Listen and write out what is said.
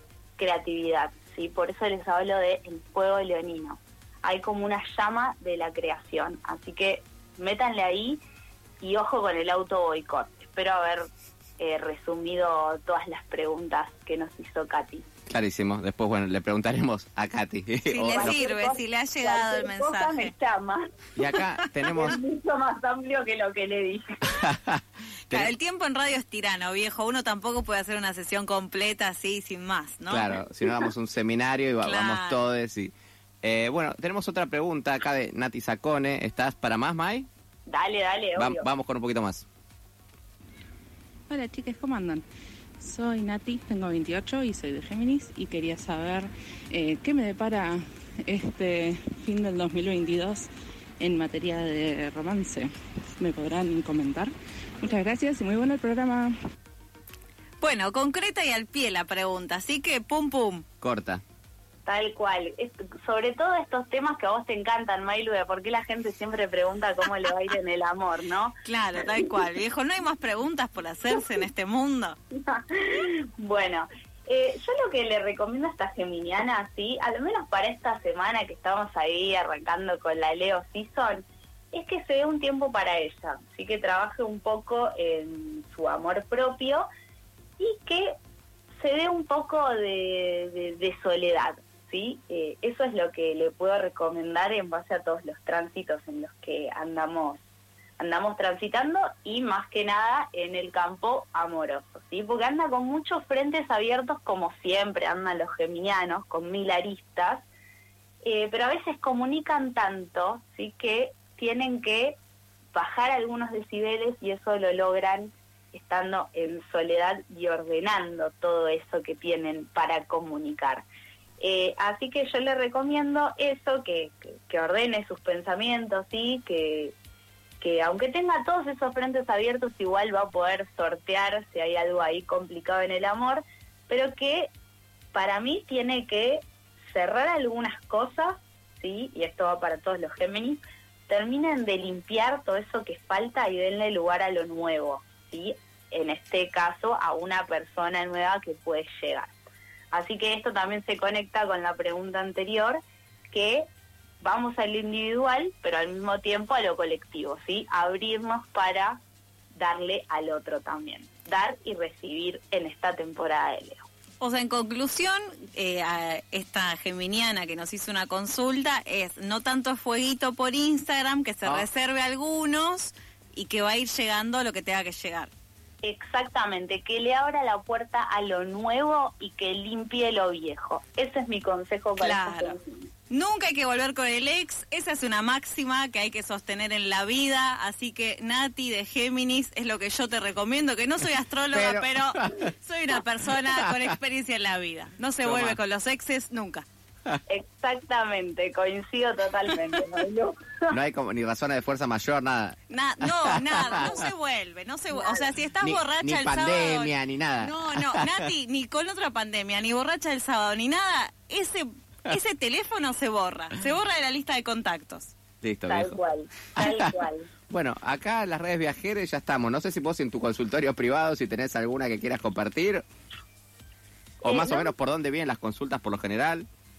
creatividad, ¿sí? Por eso les hablo de el fuego leonino. Hay como una llama de la creación, así que métanle ahí y ojo con el auto boicot. Espero haber eh, resumido todas las preguntas que nos hizo Katy. Clarísimo. Después, bueno, le preguntaremos a Katy. Si O- le no. sirve, si le ha llegado el mensaje. me llama. Y acá tenemos... Es mucho más amplio que lo que le dije. Claro, el tiempo en radio es tirano, viejo. Uno tampoco puede hacer una sesión completa así, sin más, ¿no? Claro, si no damos un seminario y va- Claro. vamos todos y... Eh, bueno, tenemos otra pregunta acá de Nati Sacone. ¿Estás para más, Mai? Dale, dale, Va- obvio. vamos con un poquito más. Hola chicas, ¿cómo andan? Soy Nati, tengo 28 y soy de Géminis y quería saber eh, qué me depara este fin del 2022 en materia de romance. ¿Me podrán comentar? Muchas gracias y muy bueno el programa. Bueno, concreta y al pie la pregunta, así que pum pum. Corta. Tal cual. Es- sobre todo estos temas que a vos te encantan, Mailu, de por qué la gente siempre pregunta cómo le va a ir en el amor, ¿no? Claro, tal cual, viejo. No hay más preguntas por hacerse en este mundo. bueno, eh, yo lo que le recomiendo a esta geminiana, sí, al menos para esta semana que estamos ahí arrancando con la Leo Season, es que se dé un tiempo para ella, así que trabaje un poco en su amor propio y que se dé un poco de, de- de soledad, ¿sí? Eh, eso es lo que le puedo recomendar en base a todos los tránsitos en los que andamos andamos transitando y más que nada en el campo amoroso, ¿sí? Porque anda con muchos frentes abiertos como siempre andan los geminianos, con mil aristas, eh, pero a veces comunican tanto, ¿sí? Que tienen que bajar algunos decibeles y eso lo logran estando en soledad y ordenando todo eso que tienen para comunicar. Eh, así que yo le recomiendo eso, que, ordene sus pensamientos, ¿sí? que, que aunque tenga todos esos frentes abiertos, igual va a poder sortear si hay algo ahí complicado en el amor, pero que para mí tiene que cerrar algunas cosas, ¿sí? y esto va para todos los Géminis, terminen de limpiar todo eso que falta y denle lugar a lo nuevo, ¿sí? en este caso a una persona nueva que puede llegar. Así que esto también se conecta con la pregunta anterior, que vamos al individual, pero al mismo tiempo a lo colectivo, ¿sí? Abrirnos para darle al otro también. Dar y recibir en esta temporada de Leo. O sea, en conclusión, eh, a esta geminiana que nos hizo una consulta es no tanto fueguito por Instagram, que se ah. reserve algunos y que va a ir llegando lo que tenga que llegar. Exactamente, que le abra la puerta a lo nuevo y que limpie lo viejo. Ese es mi consejo para claro. Nunca hay que volver con el ex, esa es una máxima que hay que sostener en la vida, así que Nati de Géminis es lo que yo te recomiendo, que no soy astróloga, pero, soy una persona con experiencia en la vida. No se vuelve con los exes nunca. Exactamente, coincido totalmente. No hay como, ni razones de fuerza mayor, nada. no, nada, no se vuelve, no se O sea, si estás borracha ni el pandemia, ni nada. No, no, Nati, ni con otra pandemia, ni borracha el sábado, ni nada, ese, ese teléfono se borra, se borra de la lista de contactos. Listo, Tal cual, tal cual. Bueno, acá en las redes viajeras ya estamos. No sé si vos en tu consultorio privado, si tenés alguna que quieras compartir. O eh, más o menos por dónde vienen las consultas por lo general.